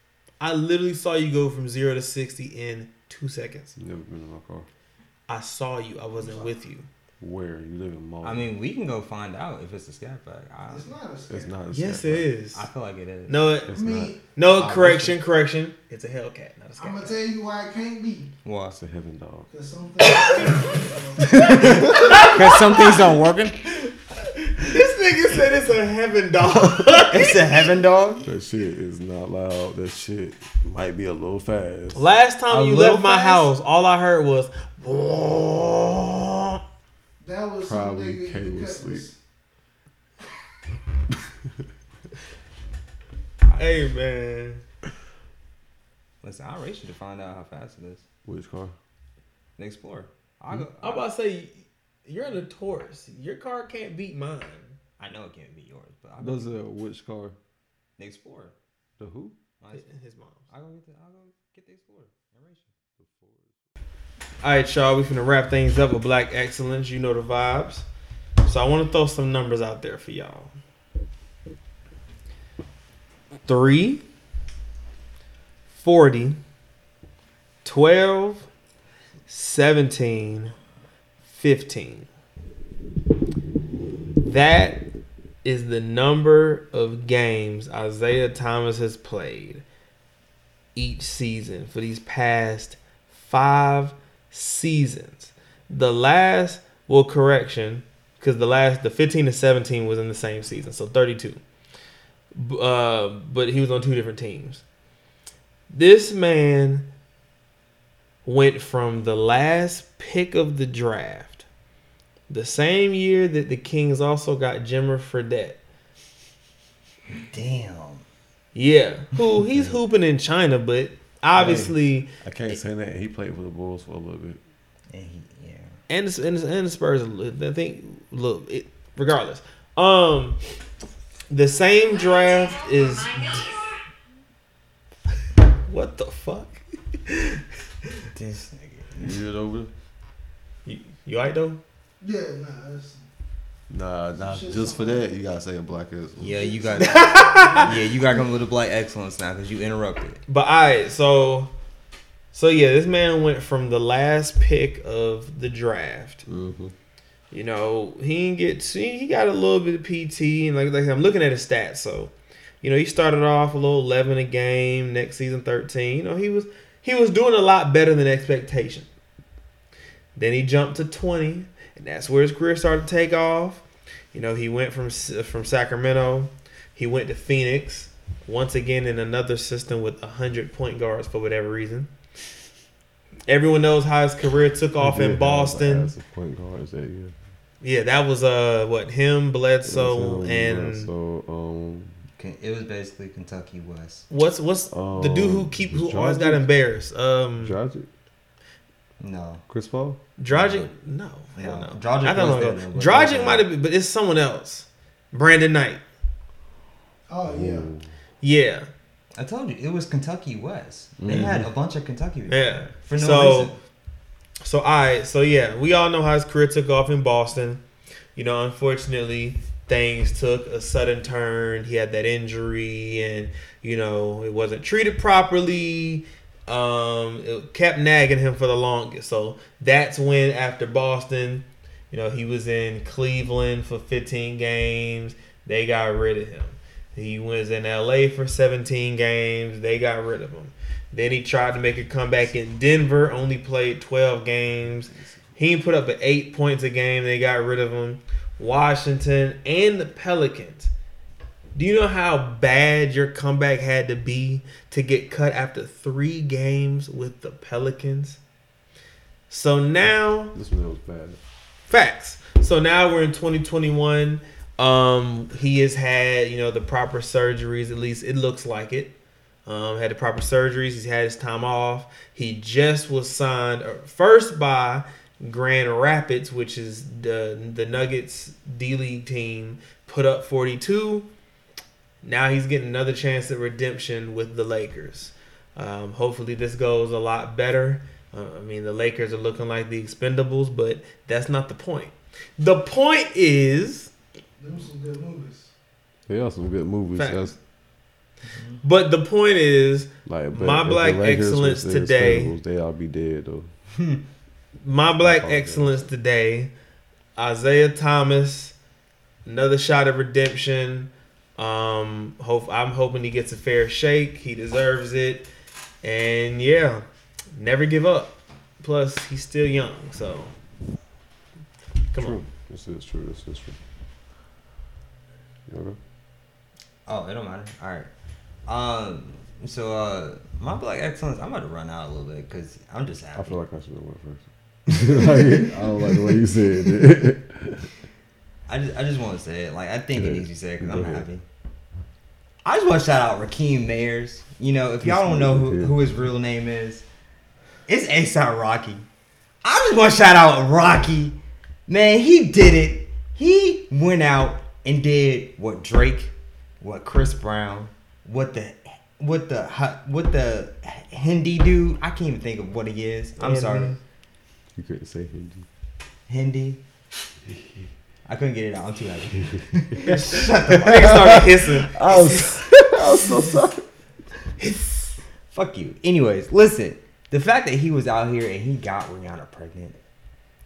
I literally saw you go from zero to sixty in two seconds. Never been in my car. I saw you. I wasn't with you. Where you live in Mall? I mean, we can go find out if it's a scat pack. I, It's not a scat. it's not. A Yes, scat it pack. is. I feel like it is. No, I it, It's mean, not. no. I- correction, correction. It's a Hellcat, not a I'm gonna scat. tell you why it can't be. Why? That's a heaven dog. Cause something. Because some things don't working. This nigga said it's a heaven dog. It's a heaven dog. That shit is not loud. That shit might be a little fast. Last time A you little left my fast? house, all I heard was. That was Probably some nigga came who with cut sleep. this- Hey man, Listen, I'll race you to find out how fast it is. Which car? The Explorer. I'll go. I'm about to say you're in a Taurus. Your car can't beat mine. I know it can't be yours, but I'll go. Those are which car? The Explorer. The who? My- His mom. I'll go get the, I'll go get the Explorer and race you. All right, y'all. We finna wrap things up with Black Excellence. You know the vibes. So I want to throw some numbers out there for y'all. Three, 40, 12, 17, 15. That is the number of games Isaiah Thomas has played each season for these past five seasons. The last, well, correction, because the last, the 15 to 17 was in the same season, so 32. B- Uh, but he was on two different teams. This man went from the last pick of the draft, the same year that the Kings also got Jimmer Fredette. Damn. Yeah, who he's hooping in China, but obviously. I can't say that. He played for the Bulls for a little bit. And he, yeah. and the, and the, and the Spurs. I think look, it, regardless. Um, the same draft is what the fuck? This nigga. You get over? You, you alright though? Yeah, nah. That's, Nah, nah. Shit, Just for that, you gotta say a black ass. Yeah, you got. yeah, you got to come with the black excellence now because you interrupted. But alright, so so yeah, this man went from the last pick of the draft. Mm-hmm. You know, he didn't get see, he got a little bit of PT and like like I said, I'm looking at his stats, so you know, he started off a little eleven a game, next season thirteen. You know, he was he was doing a lot better than expectation. Then he jumped to twenty, and that's where his career started to take off. You know, he went from S- from Sacramento, he went to Phoenix, once again in another system with hundred point guards for whatever reason. Everyone knows how his career took off in Boston. Point guards that year. Yeah, that was uh what him Bledsoe That's him, and yeah, so um, K- It was basically Kentucky West. what's what's the dude who Um, keep who always got Dragic? embarrassed? Um, Dragic, No. Chris Paul. Dragic? No, hell No. no. Dragic I don't was know. there, though, but- Dragic might have been, but it's someone else. Brandon Knight. oh yeah. Ooh. Yeah, I told you it was Kentucky West. They had a bunch of Kentucky. yeah. For no so, reason. So I so yeah, we all know how his career took off in Boston. You know, unfortunately, things took a sudden turn. He had that injury and you know, it wasn't treated properly. Um, it kept nagging him for the longest. So that's when after Boston, you know, he was in Cleveland for 15 games. They got rid of him. He was in LA for 17 games. They got rid of him. Then he tried to make a comeback in Denver, only played 12 games. He put up at eight points a game. They got rid of him. Washington and the Pelicans. Do you know how bad your comeback had to be to get cut after three games with the Pelicans? So now This one was bad. Facts. So now we're in 2021. Um, he has had, you know, the proper surgeries. At least it looks like it. Um, had the proper surgeries. He's had his time off. He just was signed uh, first by Grand Rapids, which is the the Nuggets D League team. Put up 42. Now he's getting another chance at redemption with the Lakers. Um, hopefully, this goes a lot better. Uh, I mean, the Lakers are looking like the Expendables, but that's not the point. The point is, Them some good movies. They are some good movies. Fact. That's but the point is, like but My if the black Lakers excellence was the today- Expendables, They all be dead though. my black apologize. excellence today, Isaiah Thomas, another shot of redemption. Um, hope I'm hoping he gets a fair shake. He deserves it, and yeah, never give up. Plus, he's still young, so come true. on. This is true. This is true. Okay. Oh, it don't matter. All right. Um. So, uh, my black excellence. I'm about to run out a little bit because I'm just happy. I feel like I should have went first. like, I don't like the way you said it. I just, I just want to say it. Like, I think Yeah. it needs to be said because Go I'm ahead. happy. I just want to shout out Raheem Mayers. You know, if y'all don't know who, Yeah. who his real name is, it's ASAP Rocky. I just want to shout out Rocky. Man, he did it. He went out and did what Drake, what Chris Brown, what the what the hu- what the Hindi dude. I can't even think of what he is. I'm Hindi. sorry. you couldn't say Hindi. Hindi. I couldn't get it out. I'm too happy. Shut the They started hissing. I was, I was so sorry. Fuck you. Anyways, listen. The fact that he was out here and he got Rihanna pregnant.